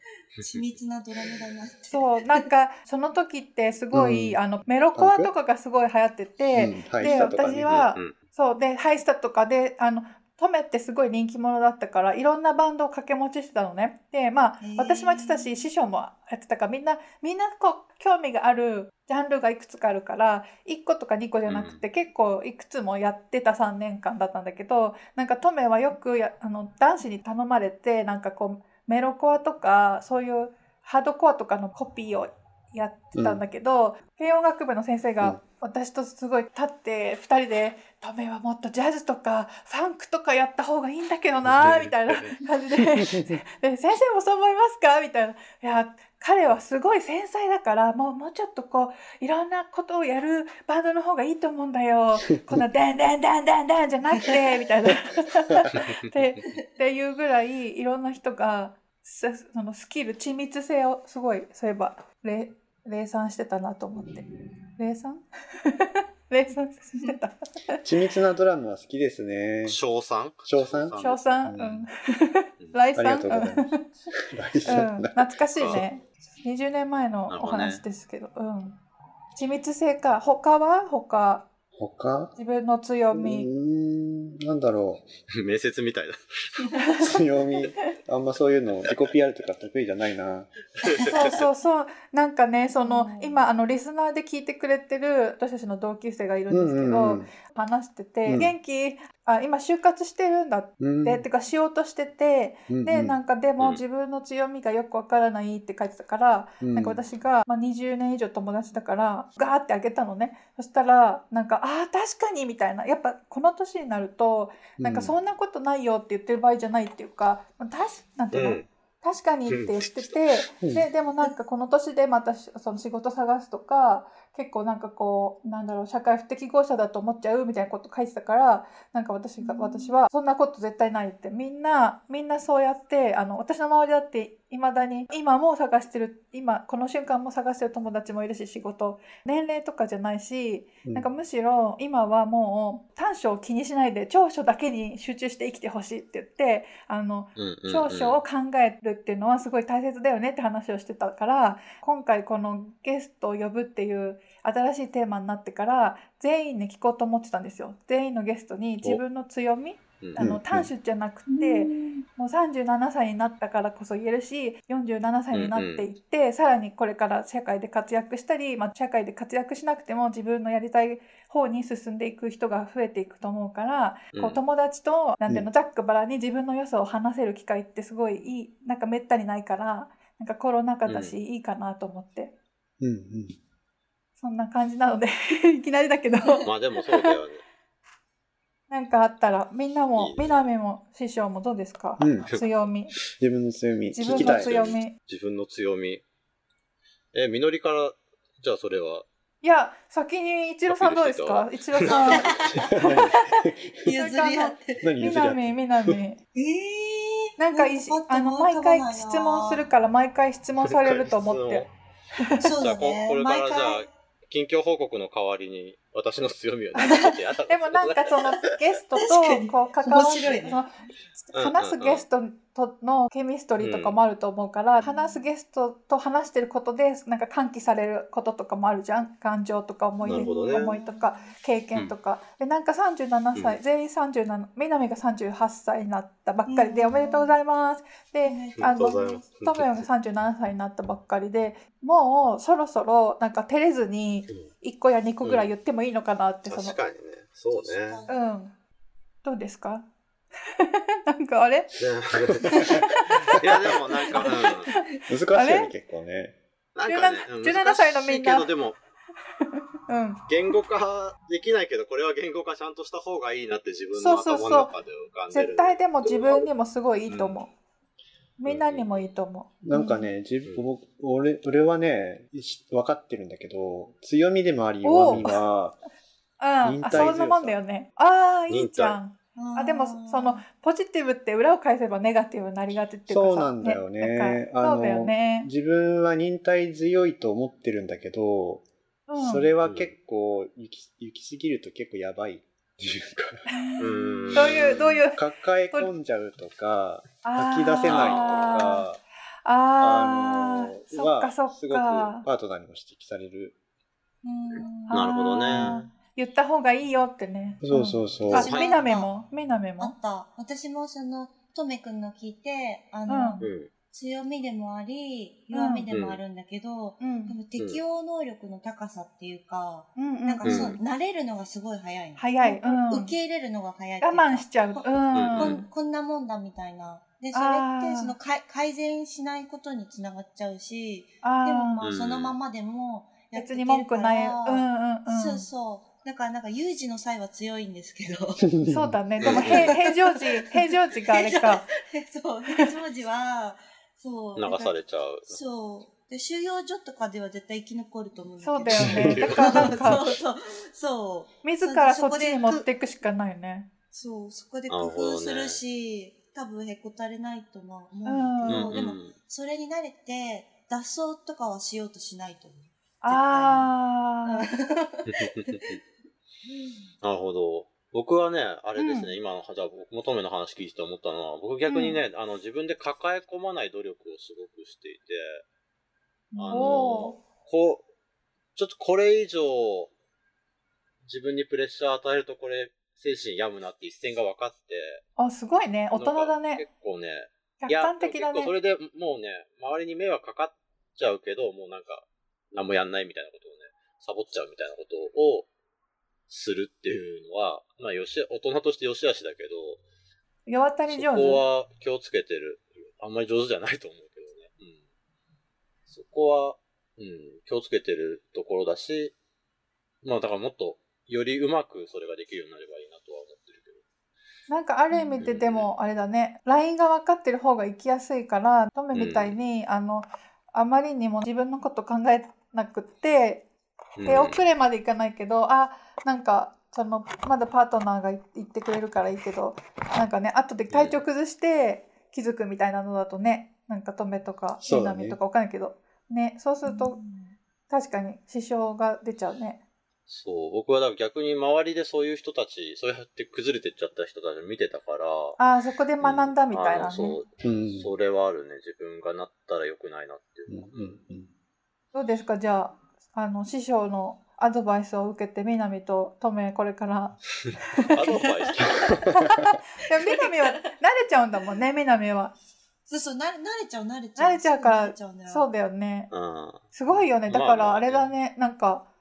緻密なドラムだなって。そう、なんか、その時ってすごい、うんあの、メロコアとかがすごい流行ってて、うん、ハイスタとかねで私はうんそうでハイスタとかであのトメってすごい人気者だったからいろんなバンドを掛け持ちしてたのね。でまあへー私もやってたし師匠もやってたからみんなみんなこう興味があるジャンルがいくつかあるから1個とか2個じゃなくて結構いくつもやってた3年間だったんだけどなんかトメはよくやあの男子に頼まれてなんかこうメロコアとかそういうハードコアとかのコピーをやってたんだけど、軽音楽部の先生うんが私とすごい立って2人で「トメはもっとジャズとかファンクとかやった方がいいんだけどな」みたいな感じで で「先生もそう思いますか?」みたいな「いや彼はすごい繊細だからもうもうちょっとこういろんなことをやるバンドの方がいいと思うんだよこんな「ダンダンダンダンダン」じゃなくてみたいな。 でっていうぐらいいろんな人がさそのスキル緻密性をすごいそういえばれ礼賛してたなと思って礼賛 礼賛してた緻密なドラムは好きですね。賞賛賞賛賞賛ううんんうん 礼ありが賛とうございます。ライうスん、うんだ懐かしいね20年前のお話ですけどうん緻密性か他は他 他自分のう強ーみん、なんだろ面接みたいだ。う。強み。あんまそういうの、自己 PR とか得意じゃないな。そうそうそうなんかねそのうん今あのリスナーで聞いてくれてる私たちの同級生がいるんうでんすうけど、ん話してて「うん元気あ今就活してるんだって」うん。てかしようとしててうん、でなんかでうんも自分の強みがよくわからないって書いてたから、うん、なんか私が、まあ、20年以上友達だからガーってあげたのねそしたらなんか「あー確かに」みたいなやっぱこの年になるとなんかそんなことないよって言ってる場合じゃないっていうか「まあ、確なんていうの、確かにって言ってて、うんででもなんかこの年でまたしその仕事探すとか結構なんかこうなんだろう社会不適合者だと思っちゃうみたいなこと書いてたからなんか私がうん私はそんなこと絶対ないってみんなみんなそうやってあの私の周りだっていまだに今も探してる今この瞬間も探してる友達もいるし仕事年齢とかじゃないしうん、なんかむしろ今はもう短所を気にしないで長所だけに集中して生きてほしいって言ってあの長所を考えるっていうのはすごい大切だよねって話をしてたから今回このゲストを呼ぶっていう新しいテーマになってから全員に聞こうと思ってたんですよ全員のゲストに自分の強みあうんの短所じゃなくて、もう37歳になったからこそ言えるし47歳になっていって、さらにこれから社会で活躍したり、まあ、社会で活躍しなくても自分のやりたい方に進んでいく人が増えていくと思うから、うんこう友達となんていううのざっくばらに自分の良さを話せる機会ってすごいいいなんかめったにないからなんかコロナ禍だし、うんいいかなと思ってうんうん。そんな感じなので いきなりだけどまあでもそうだよね。なんかあったらみんないいもねみなみも師匠もどうですか、うん強み自分の強み、自聞分きのたい。強み自分の強み。え、みのりから、じゃあそれはいや先に一郎さんどうですか一郎さん譲り合って。何 み譲り合なっみて。みなみえー、なんかいしあの毎回質問する。から毎回質問されると思ってそうじゃあだこね。これか毎らじゃあ回。近況報告の代わりに私の強みをねちょっとやだ でもなんかそのゲストと確かにこう関わっ面白いてねその話すゲストとのケミストリーとかもあると思うから、話すゲストと話してることでなんか喚起されることとかもあるじゃん感情とか思いな出るほどね思いとか経験とか、でなんか37歳、全員37南が38歳になったばっかりで、うんおめでとうございますであありがとのうございますトムヨンが37歳になったばっかりでもうそろそろなんか照れずに1個や2個ぐらい言ってもいいのかなって、その確かにねそうねうん。どうですか なんかあれ いやでもなんか、うん、難しいよあれね、結構ね。なんかねうん17難しい歳のみんなけどでもうん。言語化できないけどこれは言語化ちゃんとした方がいいなって自分の頭の中で浮かんでる絶対でも自分にもすごいいいと思う。んみんなにもいいと思なんかね、自分うん僕俺、俺はね、し分かってるんだけど、強みでもありお弱みは、う。うん。忍あ、耐強そさんなもんだよね。ああ、いいじゃん。うんあ、でも、その、、ポジティブって裏を返せばネガティブになりがちっていうかさ。そうなんだよなねんかあのそうだよね。自分は忍耐強いと思ってるんだけど、うん。それは結構行き、行き過ぎると結構やばい っていううんどういう、どういう、か、抱え込んじゃうとか、あー吐き出せないと。か、ああーの、そっは、かすそごっくか。パートナーにも指摘される。うんなるほどねあー。言った方がいいよってね。。そうそううそう。あは、いみなめもみなめあもった。私もその、とめくんの聞いて、あの、うんうん強みでもあり、弱みでもあるんだけど、うん多分適応能力の高さっていうか、うんうん、なんかそう、うん慣れるのがすごい早いの。早い、うん、受け入れるのが早いっていうか。我慢しちゃう、うんこうんこんなもんだみたいな。で、それあーって、そのかい、改善しないことにつながっちゃうし、でもあまうあ、んそのままでもーやって別いけにる文句ない、うかんらうんうん、そうそう。だからなんか、有事の際は強いんですけど、そうだねでも平平常時平常時があれか そう、平常時は、そう。流されちゃうそう。で、収容所とかでは絶対生き残ると思うんだけど。そうだよね だからなんかそうそう。そう。自らそっちに持っていくしかないよねそう、そこで工夫するし、多分へこたれないとは思うんだけど、うんでうも、んそれに慣れて、脱走とかはしようとしないと思う。あなるほど。僕はね、あれですね、今の、じゃあ僕もトメの話聞いてて思ったのは、僕逆にね、あの、自分で抱え込まない努力をすごくしていて、ーあのおこう、ちょっとこれ以上、自分にプレッシャー与えるとこれ、精神病むなって一線が分かって、ーあすごいね大人なだんかね結構ね、い客や、観的だ結構ねそれでもうね、周りに迷惑かかっちゃうけど、もうなんか、何もやんないみたいなことをね、サボっちゃうみたいなことをするっていうのは、まあ、よし、大人としてよし悪しだけど、弱たりそ上こ手は気をつけてる。あんまり上手じゃないと思うけどね。うん。そこは、うん、気をつけてるところだし、まあだからもっと、よりうまくそれができるようになればいいなとは思ってるけど。なんかある意味ででもあれだね LINE が分かってる方が行きやすいからトメみたいに、あのあまりにも自分のこと考えなくって手うん遅れまでいかないけど、あなんかそのまだパートナーがい言ってくれるからいいけどなんかね後で体調崩して気づくみたいなのだとねなんか止めとかそうだね南とかわかんないけどねそうすると確かに支障が出ちゃうね。そう、僕はだから逆に周りでそういう人たち、そうやって崩れてっちゃった人たちを見てたから、ああそこでうん学んだみたいあなのね。そう、うん。それはあるね。自分がなったら良くないなってういんう。うんうんどうですかじゃああの師匠のアドバイスを受けて南とトメこれから。アドバイス。でも南は慣れちゃうんだもんね南は。そうそう、なれ慣れちゃう、慣れちゃう。慣れちゃうから慣れちゃうんだよそうだよね。うすごいよね。だかまあまらああれだね、なんか、